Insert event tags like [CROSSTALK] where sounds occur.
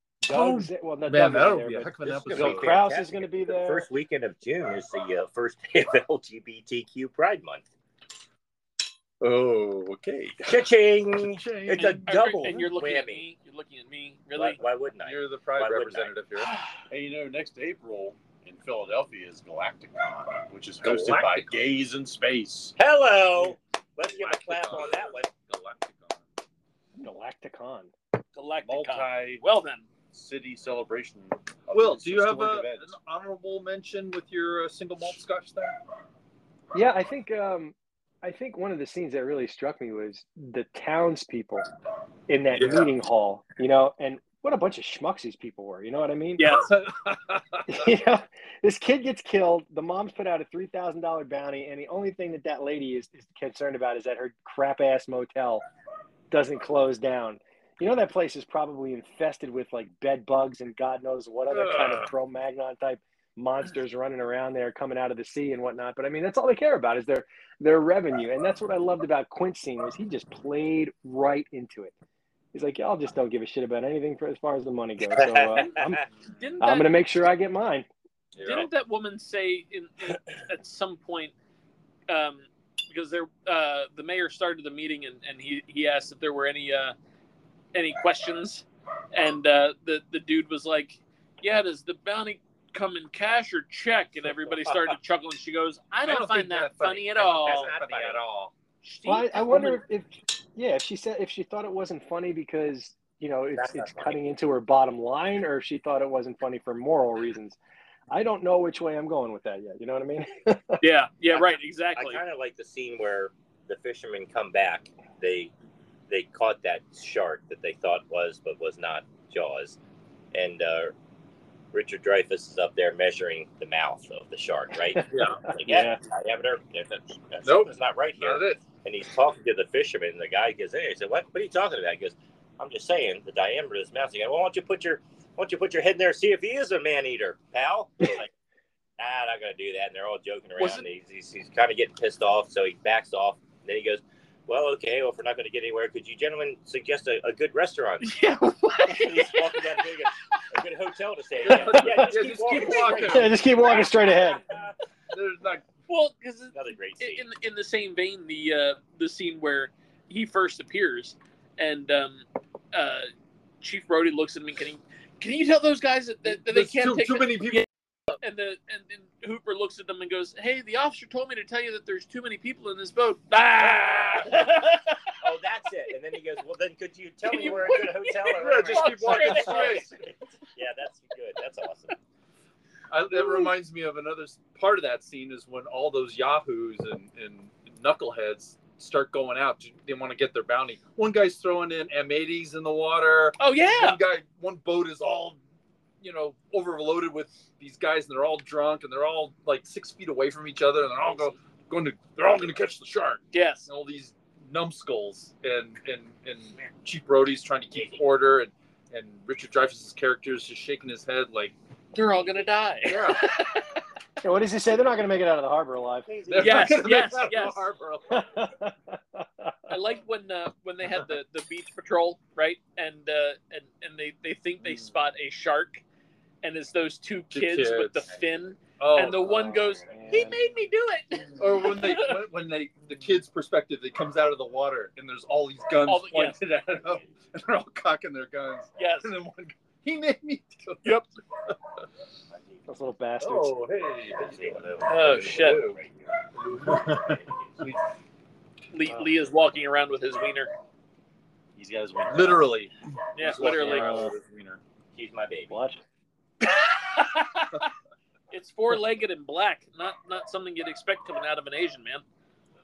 Oh, Doug's there. Well, no, Man, Doug isn't that'll there, be a but- heck of an This is gonna Bill be episode. Kraus fantastic. is going to be The there. first weekend of June is the uh, first day of [LAUGHS] LGBTQ Pride Month. Oh, okay. Cha-ching! It's a And- double And you're looking at whammy. me. You're looking at me. Why, Really? why wouldn't I? You're the pride Why wouldn't I? representative here. Hey, you know, next April in Philadelphia is Galacticon, which is hosted by Galacticon. Gays in Space. Hello! Let's give a clap on that one. Galacticon. Galacticon. Galacticon. Multi Well then, City celebration. of Will, the do you have 61 a, an events. honorable mention with your uh, single malt scotch there? Yeah, I think um, I think one of the scenes that really struck me was the townspeople in that Yeah. meeting hall. You know, and what a bunch of schmucks these people were. You know what I mean? [LAUGHS] yeah. you know, this kid gets killed. The mom's put out a three thousand dollar bounty, and the only thing that that lady is, is concerned about is that her crap ass motel doesn't close down. You know that place is probably infested with like bed bugs and God knows what other kind of Ugh. Cro Magnon type monsters running around there, coming out of the sea and whatnot. But I mean, that's all they care about is their their revenue, and that's what I loved about Quincy was he just played right into it. He's like, y'all just don't give a shit about anything for as far as the money goes. [LAUGHS] So uh, I'm, Didn't that, I'm gonna make sure I get mine. didn't that woman say in, in at some point um, because there uh, the mayor started the meeting and, and he, he asked if there were any uh, any questions and uh, the the dude was like yeah does the bounty come in cash or check and everybody started to chuckle and she goes I don't, find that funny, at all That's not funny at all. She- Well, I, I that woman- wonder if, if yeah, if she said if she thought it wasn't funny because you know it's That's not it's funny. cutting into her bottom line, or if she thought it wasn't funny for moral reasons. I don't know which way I'm going with that yet. You know what I mean? [LAUGHS] yeah yeah I- right I exactly kind of like the scene where the fishermen come back. They they caught that shark that they thought was but was not Jaws, and uh, Richard Dreyfuss is up there measuring the mouth of the shark. Right? [LAUGHS] Yeah. Like, Yeah. yeah. I haven't heard. That's, that's, that's- Nope. It's not right here. Not it. And he's talking to the fisherman, and the guy goes, "Hey," he said, "What? What are you talking about?" He goes, "I'm just saying the diameter of his mouth." He goes, "Well, why don't you put your why don't you put your head in there and see if he is a man eater, pal?" He's like, "Nah, not gonna do that." And they're all joking around. Was and He's, he's, he's kind of getting pissed off, so he backs off. And then he goes, "Well, okay. Well, if we're not gonna get anywhere, could you gentlemen suggest a, a good restaurant?" yeah [LAUGHS] And he's walking down to a, a good hotel to stay. at. Yeah, yeah, just Yeah, keep just walking. keep walking. [LAUGHS] yeah, just keep walking straight ahead. There's like, well because [LAUGHS] Another great scene. in in the same vein, the uh, the scene where he first appears, and um, uh, Chief Brody looks at him and can he, can you tell those guys that, that, that [LAUGHS] they there's can't too, take too the- [LAUGHS] many people. And the and, and Hooper looks at them and goes, "Hey, the officer told me to tell you that there's too many people in this boat." Ah! oh, that's it. And then he goes, "Well, then could you tell Can me you where a put- good hotel?" [LAUGHS] or Yeah, just keep walking restaurant straight. is?" Yeah, that's good. That's awesome. I, that reminds me of another s- part of that scene is when all those yahoos and, and knuckleheads start going out. to- They want to get their bounty. One guy's throwing in M80s in the water. oh yeah, One guy, one boat is all, you know, overloaded with these guys, and they're all drunk, and they're all like six feet away from each other, and they're all go, going to, they're all going to catch the shark. yes, And all these numbskulls, and and and Chief Brody's trying to keep order, and and Richard Dreyfuss's character is just shaking his head like, they're all gonna die. [LAUGHS] yeah. Yeah, what does he say? They're not gonna make it out of the harbor alive. They're Yes, not gonna yes, make that yes. harbor. [LAUGHS] I liked when uh, when they had the, the beach patrol, right? And uh, and and they, they think they Mm. spot a shark, and it's those two The kids, with the kids. fin, [LAUGHS] Oh, and the one goes, "He made me do [LAUGHS] it." or when they when, when they the kid's perspective, it comes out of the water, and there's all Oh. these guns All the- yes. pointed at them, [LAUGHS] and they're all cocking their guns. Yes, And then one, guy, he made me. Do it." Yep. Those little bastards. Oh hey. Oh, shit. Lee, Wow. Lee is walking around with his wiener. He's got his wiener. Literally. Yeah, He's walking literally. around with his wiener. He's my baby. Watch. it's four legged and black. Not not something you'd expect coming out of an Asian man.